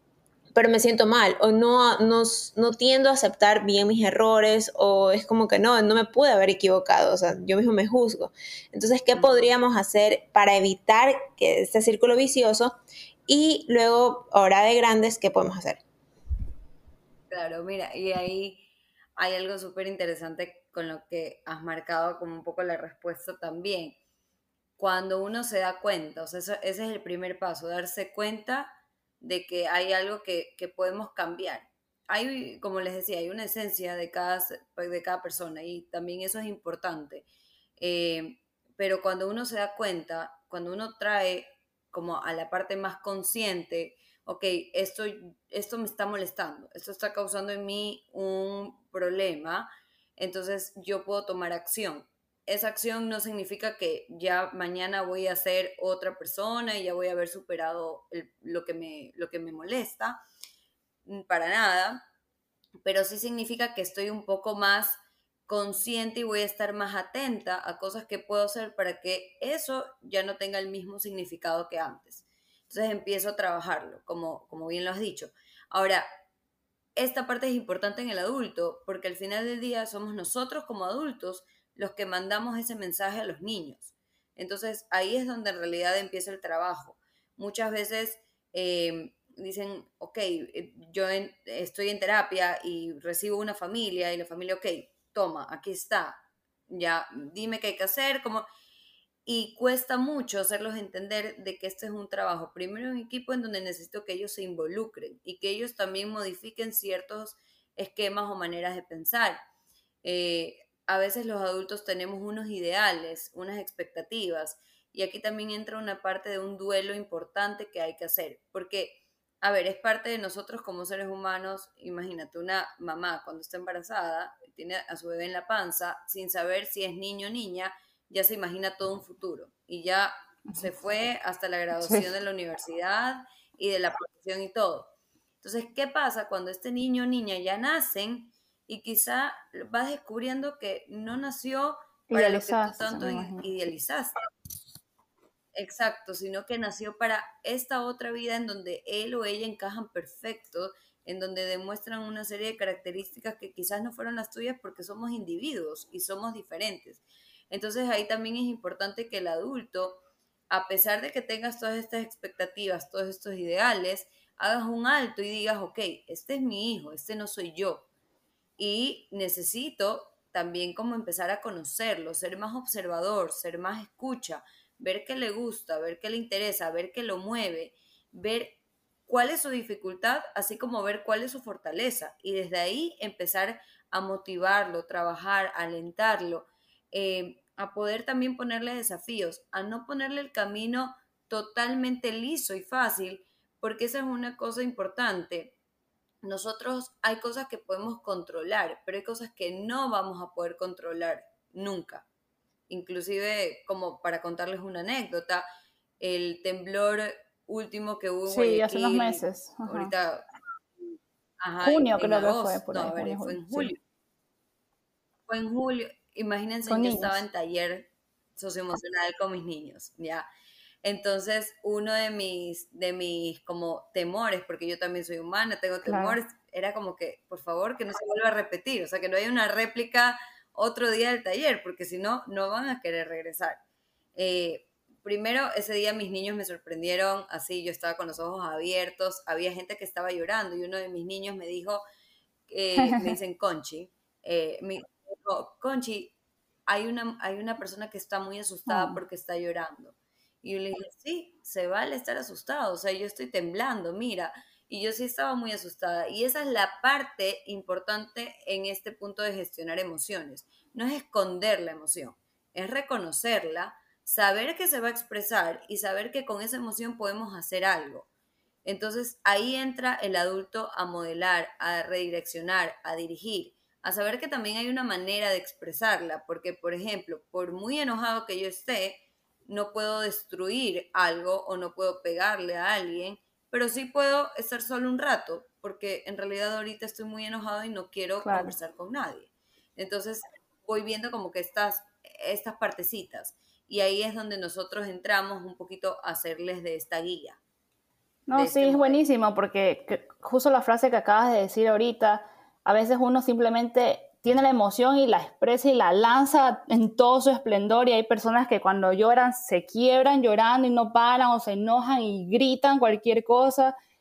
pero me siento mal o no, no, no, tiendo a aceptar bien mis errores o es como que no, no me pude haber equivocado, o sea, yo mismo me juzgo. Entonces, ¿qué podríamos hacer para evitar que este círculo vicioso y luego, ahora de grandes, qué podemos hacer? Claro, mira, y ahí hay algo súper interesante con lo que has marcado como un poco la respuesta también. Cuando uno se da cuenta, o sea, ese es el primer paso, darse cuenta de que hay algo que, podemos cambiar. Hay, como les decía, hay una esencia de cada, de cada persona y también eso es importante. Eh, pero cuando uno se da cuenta, cuando uno trae como a la parte más consciente, ok, esto, esto me está molestando, esto está causando en mí un problema, entonces yo puedo tomar acción esa acción no significa que ya mañana voy a ser otra persona y ya voy a haber superado lo, que me, lo que me molesta, mm, para nada, pero sí significa que estoy un poco más consciente y voy a estar más atenta a cosas que puedo hacer para que eso ya no tenga el mismo significado que antes. Entonces empiezo a trabajarlo, como, como bien lo has dicho. Ahora, esta parte es importante en el adulto porque al final del día somos nosotros como adultos los que mandamos ese mensaje a los niños. Entonces ahí es donde en realidad empieza el trabajo. Muchas veces em, dicen, ok, eh, yo estoy en terapia y recibo una familia y la familia, ok, toma, aquí está, ya dime qué hay que hacer, como... Y cuesta mucho hacerlos entender de que este es un trabajo, primero en equipo en donde necesito que ellos se involucren y que ellos también modifiquen ciertos esquemas o maneras de pensar. Eh, a veces los adultos tenemos unos ideales, unas expectativas, y aquí también entra una parte de un duelo importante que hay que hacer, porque, a ver, es parte de nosotros como seres humanos, imagínate una mamá cuando está embarazada, tiene a su bebé en la panza, sin saber si es niño o niña, ya se imagina todo un futuro, y ya se fue hasta la graduación de la universidad y de la profesión y todo. Entonces, ¿qué pasa cuando este niño o niña ya nacen? Y quizá vas descubriendo que no nació para lo que tú tanto idealizaste. exacto, sino que nació para esta otra vida en donde él o ella encajan perfecto, en donde demuestran una serie de características que quizás no fueron las tuyas porque somos individuos y somos diferentes. Entonces ahí también es importante que el adulto, a pesar de que tengas todas estas expectativas, todos estos ideales, hagas un alto y digas, ok, este es mi hijo, este no soy yo. Y necesito también como empezar a conocerlo, ser más observador, ser más escucha, ver qué le gusta, ver qué le interesa, ver qué lo mueve, ver cuál es su dificultad, así como ver cuál es su fortaleza. Y desde ahí empezar a motivarlo, trabajar, alentarlo, eh, a poder también ponerle desafíos, a no ponerle el camino totalmente liso y fácil, porque esa es una cosa importante nosotros hay cosas que podemos controlar, pero hay cosas que no vamos a poder controlar nunca. Inclusive, como para contarles una anécdota, el temblor último que hubo sí, hace unos meses. Ahorita. junio creo que fue. Por no, fue en julio. Fue en julio. Imagínense, que yo estaba en taller socioemocional con mis niños, ¿ya? Entonces, uno de mis, de mis como temores, porque yo también soy humana, tengo temores, era como que, por favor, que no se vuelva a repetir, o sea, que no haya una réplica otro día del taller, porque si no, no van a querer regresar. Eh, primero, ese día mis niños me sorprendieron, así yo estaba con los ojos abiertos, había gente que estaba llorando y uno de mis niños me dijo, eh, me dicen Conchi, eh, me dijo, Conchi, hay una, hay una persona que está muy asustada mm. porque está llorando. Y yo le dije, sí, se vale estar asustado, o sea, yo estoy temblando, mira. Y yo sí estaba muy asustada. Y esa es la parte importante en este punto de gestionar emociones. No es esconder la emoción, es reconocerla, saber que se va a expresar y saber que con esa emoción podemos hacer algo. Entonces ahí entra el adulto a modelar, a redireccionar, a dirigir, a saber que también hay una manera de expresarla, porque por ejemplo, por muy enojado que yo esté, no puedo destruir algo o no puedo pegarle a alguien, pero sí puedo estar solo un rato, porque en realidad ahorita estoy muy enojado y no quiero conversar con nadie. Entonces voy viendo como que estas, estas partecitas y ahí es donde nosotros entramos un poquito a hacerles de esta guía. No, sí, este es buenísimo porque justo la frase que acabas de decir ahorita, a veces uno simplemente tiene la emoción y la expresa y la lanza en todo su esplendor y hay personas que cuando lloran se quiebran llorando y no paran o se enojan y gritan cualquier cosa,